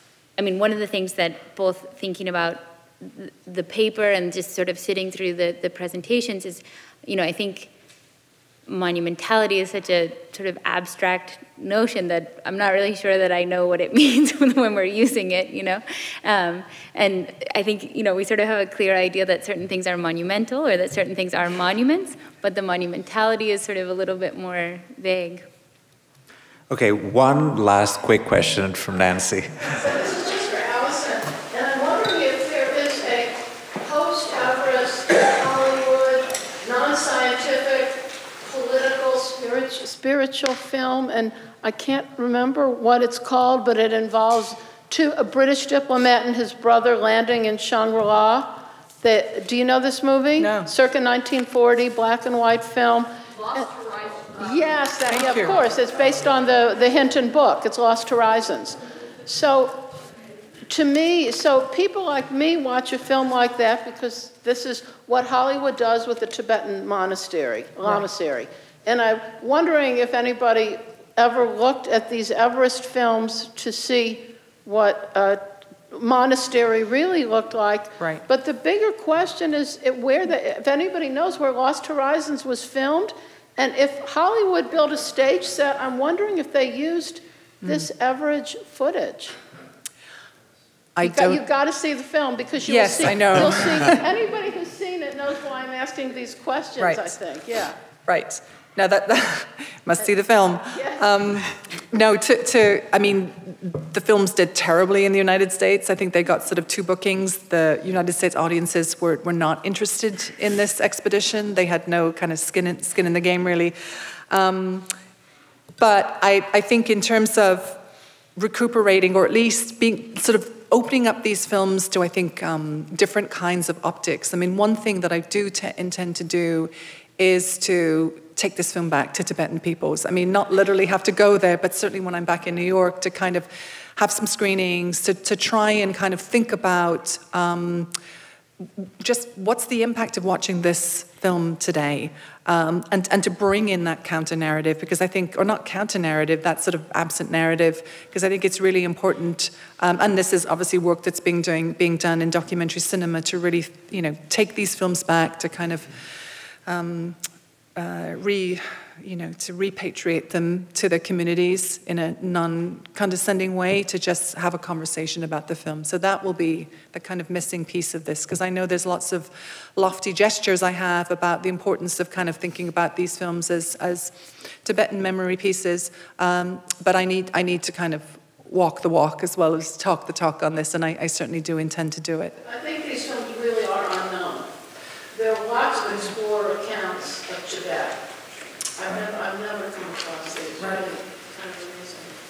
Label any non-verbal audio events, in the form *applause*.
I mean, one of the things that both thinking about the paper and just sort of sitting through the, the presentations is, you know, I think monumentality is such a sort of abstract notion that I'm not really sure that I know what it *laughs* means *laughs* when we're using it, you know? Um, and I think, you know, we sort of have a clear idea that certain things are monumental or that certain things are monuments, but the monumentality is sort of a little bit more vague. Okay, one last quick question from Nancy. *laughs* spiritual film, and I can't remember what it's called, but it involves two, a British diplomat and his brother landing in Shangri-La. The, do you know this movie? No. Circa 1940, black and white film. Lost Horizons. Yes, that, yeah, of course. It's based on the, the Hilton book. It's Lost Horizons. So to me, so people like me watch a film like that because this is what Hollywood does with the Tibetan monastery, lamasery. Right. And I'm wondering if anybody ever looked at these Everest films to see what a monastery really looked like. Right. But the bigger question is where the, if anybody knows where Lost Horizons was filmed, and if Hollywood built a stage set, I'm wondering if they used this mm. Everest footage. I you don't. Got, you've got to see the film because you'll yes, see. I know. You'll see. *laughs* Anybody who's seen it knows why I'm asking these questions. Right. I think. Yeah. Right. Now that, that *laughs* must see the film. Um, no, to, to, I mean, the films did terribly in the United States. I think they got sort of two bookings. The United States audiences were, were not interested in this expedition. They had no kind of skin in, skin in the game, really. Um, but I, I think in terms of recuperating, or at least being sort of opening up these films to, I think, um, different kinds of optics. I mean, one thing that I do intend to do is to take this film back to Tibetan peoples. I mean, not literally have to go there, but certainly when I'm back in New York to kind of have some screenings, to, to try and kind of think about um, just what's the impact of watching this film today, um, and, and to bring in that counter narrative, because I think, or not counter narrative, that sort of absent narrative, because I think it's really important, um, and this is obviously work that's being, doing, being done in documentary cinema to really, you know, take these films back to kind of um, uh, re, you know, to repatriate them to their communities in a non-condescending way, to just have a conversation about the film. So that will be the kind of missing piece of this, because I know there's lots of lofty gestures I have about the importance of kind of thinking about these films as, as Tibetan memory pieces, um, but I need, I need to kind of walk the walk as well as talk the talk on this, and I, I certainly do intend to do it. I think these films really. There are lots of explorer accounts Tibet. I've never, I've never come across these. Right. Really kind of amazing.